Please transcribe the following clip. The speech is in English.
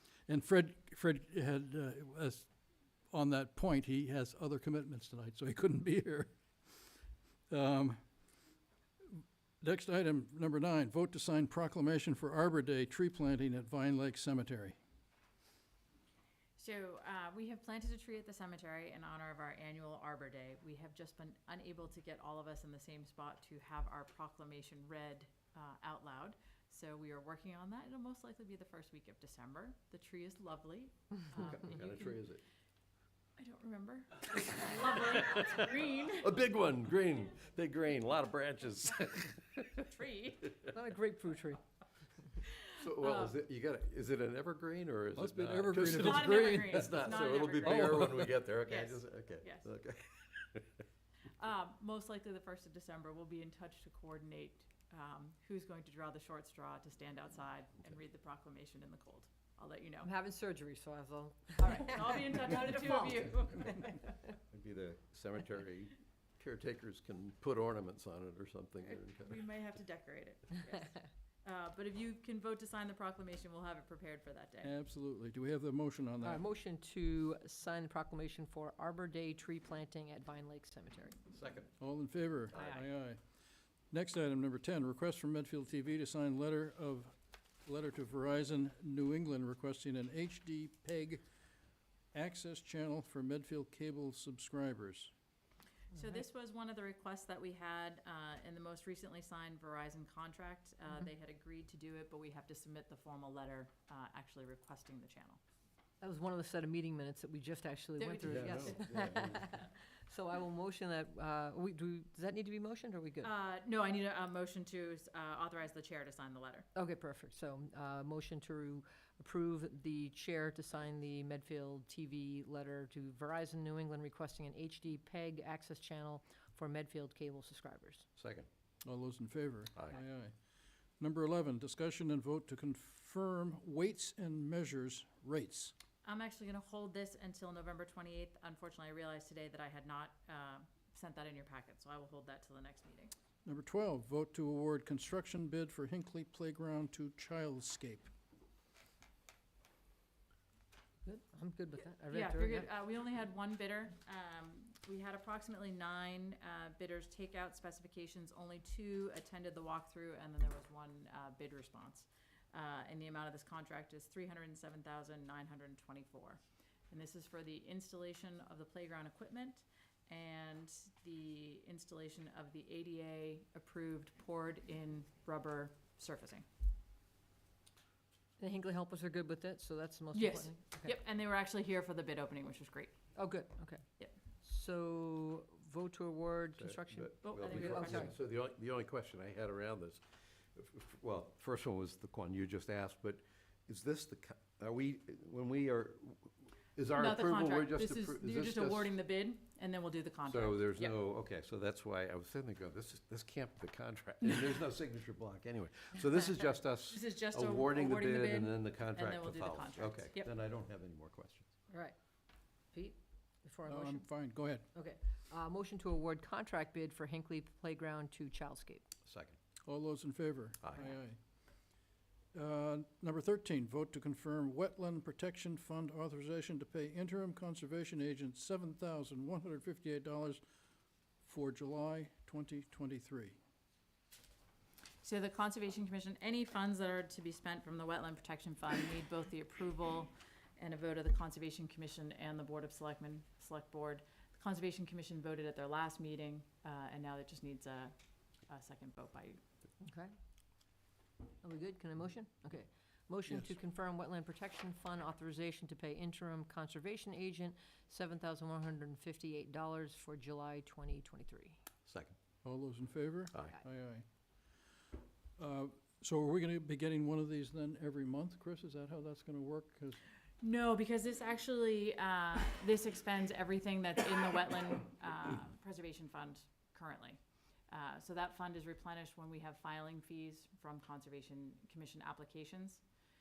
and Fred, Fred had, uh, as, on that point, he has other commitments tonight, so he couldn't be here. Um, next item, number nine, vote to sign proclamation for Arbor Day tree planting at Vine Lake Cemetery. So, uh, we have planted a tree at the cemetery in honor of our annual Arbor Day. We have just been unable to get all of us in the same spot to have our proclamation read, uh, out loud. So we are working on that. It'll most likely be the first week of December. The tree is lovely. Um, and you can- is it? I don't remember. It's lovely, it's green A big one, green, big green, a lot of branches. tree. Not a grapefruit tree. So, Uh. well, is it, you got, is it an evergreen or is it? Must be an not? evergreen 'Cause if it it's is- Not an green. evergreen. It's not, not so an it'll be evergreen. bigger when we get there, okay, Yes. just, okay. Yes. Okay. Um, most likely the first of December, we'll be in touch to coordinate, um, who's going to draw the short straw to stand outside and read the proclamation in the cold. I'll let you know. I'm having surgery, so I have all. All right, so I'll be in touch with the two of you. Maybe the cemetery caretakers can put ornaments on it or something. Uh, We may have to decorate it, yes. Uh, but if you can vote to sign the proclamation, we'll have it prepared for that day. Absolutely. Do we have the motion on Uh, that? motion to sign the proclamation for Arbor Day tree planting at Vine Lake Cemetery. Second. All in favor? Aye. Aye. Aye. Next item, number ten, request from Medfield TV to sign letter of, letter to Verizon New England requesting an HD PEG E access channel for Medfield cable subscribers. So this was one of the requests that we had, uh, in the most recently signed Verizon contract. Uh, they had agreed to do it, but we have to submit the formal letter, uh, actually requesting the channel. That was one of the set of meeting minutes that we just actually That went we through, did. yes. So I will motion that, uh, we, do, does that need to be motioned, or are we good? Uh, no, I need a, a motion to, uh, authorize the chair to sign the letter. Okay, perfect. So, uh, motion to approve the chair to sign the Medfield TV letter to Verizon New England requesting an HD PEG E access channel for Medfield cable subscribers. Second. Uh, All those in favor? Aye. Aye. Number eleven, discussion and vote to confirm weights and measures rates. I'm actually gonna hold this until November twenty-eighth. Unfortunately, I realized today that I had not, uh, sent that in your packet, so I will hold that till the next meeting. Number twelve, vote to award construction bid for Hinckley Playground to Childscape. Good, I'm good with that. I Yeah, read through very it, yeah. good. Uh, we only had one bidder. Um, we had approximately nine, uh, bidders take out specifications. Only two attended the walkthrough and then there was one, uh, bid response. Uh, and the amount of this contract is three hundred and seven thousand nine hundred and twenty-four. And this is for the installation of the playground equipment and the installation of the ADA-approved poured-in rubber surfacing. The Hinkley helpers are good with it, so that's the most Yes. important. thing? Okay. Yep, and they were actually here for the bid opening, which was great. Oh, good, okay. Yep. So vote to award So, construction. but- Oh, well, I think we before- have a question. So the only, the only question I had around this, f- f- well, first one was the one you just asked, but is this the, co- are we, when we are, is our Not the approval, we're contract. just. This is, appro- is you're this just awarding the bid, and then we'll do the contract. So there's Yep. no, okay, so that's why I was sitting there going, this is, this can't be the contract, and there's no signature block anyway. So this is just us This is just a- awarding the bid and then the contract we'll to do the follow. contracts. Okay, Yep. then I don't have any more questions. All right. Pete, before I No, I'm motion? Um, fine, go ahead. Okay. Uh, Motion to award contract bid for Hinkley Playground to Childscape. Second. All those in favor? Aye. Aye, aye. Uh, Number 13, vote to confirm Wetland Protection Fund authorization to pay interim conservation agent $7,158 for July 2023. So the Conservation Commission, any funds that are to be spent from the Wetland Protection Fund need both the approval and a vote of the Conservation Commission and the Board of Selectmen, Select Board. The Conservation Commission voted at their last meeting, uh, and now it just needs a, a second vote by you. Okay. Are we good? Can I motion? Okay. Motion to Yes. confirm Wetland Protection Fund authorization to pay interim conservation agent $7,158 for July 2023. Second. All those in favor? Aye. Aye, aye. Uh, So are we going to be getting one of these then every month, Chris? Is that how that's going to work? 'Cause- No, because this actually, uh, this expends everything that's in the wetland, uh, preservation fund currently. Uh, so that fund is replenished when we have filing fees from Conservation Commission applications.